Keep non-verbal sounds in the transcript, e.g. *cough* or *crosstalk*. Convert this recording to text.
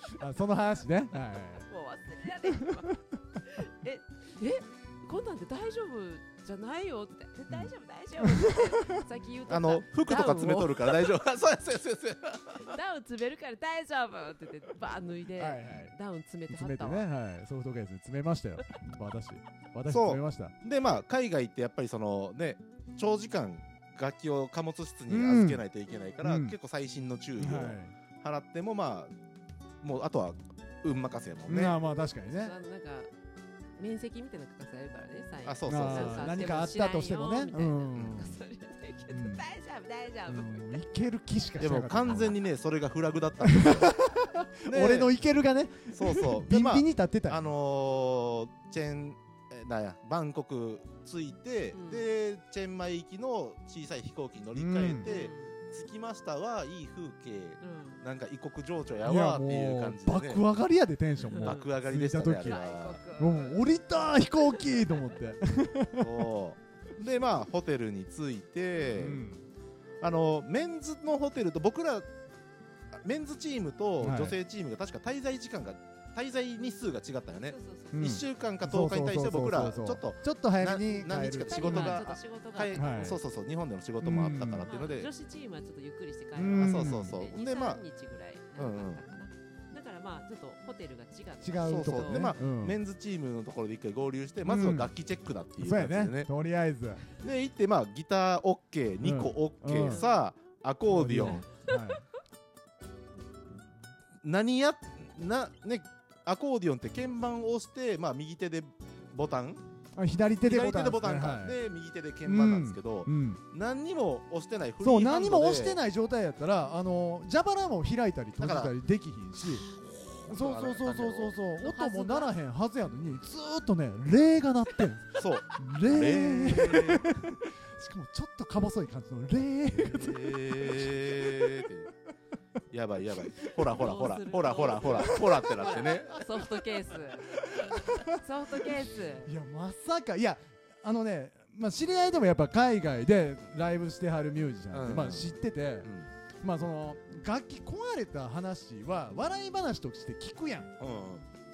あその話ねはいはい忘れられんわええこんなんで大丈夫じゃないよってで大丈夫大丈夫ってさっき言うとったあの服とか詰めとるから大丈夫 *laughs* あそうやそうやそうやそうやダウン詰めるから大丈夫って言ってバーン脱いで、はいはいダウン詰めては詰めってたわ、ね、はい、ソフトケースに詰めました *laughs* よ。私、私そう詰めました。でまあ海外ってやっぱりそのね長時間楽器を貨物室に預けないといけないから、うん結構細心の注意をは払ってもまあもうあとは運任せやもい。んね、まあまあ確かにね。あのなんか面積みたいなの書かされるからねサインあそうそうそうなんあーか何かあったとしてもね。知うらんよんなんかそれだけど、うん大丈夫大丈う夫、ん。いける気しかしでなかっもた。完全にねそれがフラグだったん *laughs* ですよで俺のいけるがね、そうそうビでンビまンに立ってたよ。ああのーチェンえなんやバンコク着いて、うんでチェンマイ行きの小さい飛行機に乗り換えて、う着きましたはいい風景んなんか異国情緒やいやわーもっていう感じで、爆ね、上がりやでテンションもう。爆上がりでしたね着いたあ時れ外は。国、うん、降りた飛行機と思って。そうでまあホテルに着いて、うんあのメンズのホテルと僕らあメンズチームとはい女性チームが確か滞在時間が滞在日数が違ったよねそう、そうそううん1週間か10日に対して僕らちょそうっそうそうとそうちょっと早めにな何帰日るか。仕事がまあちょっと仕事がかえはいそうそうそう日本での仕事もあったからっていうので、まあ女子チームはちょっとゆっくりして帰るうんあそうそうそうででまあ23日ぐらいなんかあったかな、だからまあちょっとホテルが違違ううとこそうそうねでまあ。うんメンズチームのところで一回合流してまずは楽器チェックだっていうそう感やじでね,、ね。とりあえず。はいで行ってまあギター OK2 個 OK、うんさあアコーディオン、うん何やなねアコーディオンって鍵盤を押して、まあ、右手でボタン *laughs* あ左手でボ左タン手ですねボタンか、はいで右手で鍵盤なんですけど、うん。何にも押してないフリーそうハン何ドでも押してない状態やったらあの蛇腹も開いたり閉じたりできひんしそうそうそうそうそうそう音もならへんはずやのにずーっとね霊が鳴ってんそう霊しえかもちょっとか細い感じの霊ーってやばいやばいほらほらほどらうするほらほらほらほらってなってねソフトケー *laughs* スソフトケースいやまさかいやあのねまあ知り合いでもやっぱ海外でライブしてはるミュージシャンって、うんまあ知ってて、まあその楽器壊れた話は笑い話として聞くやんうん、うん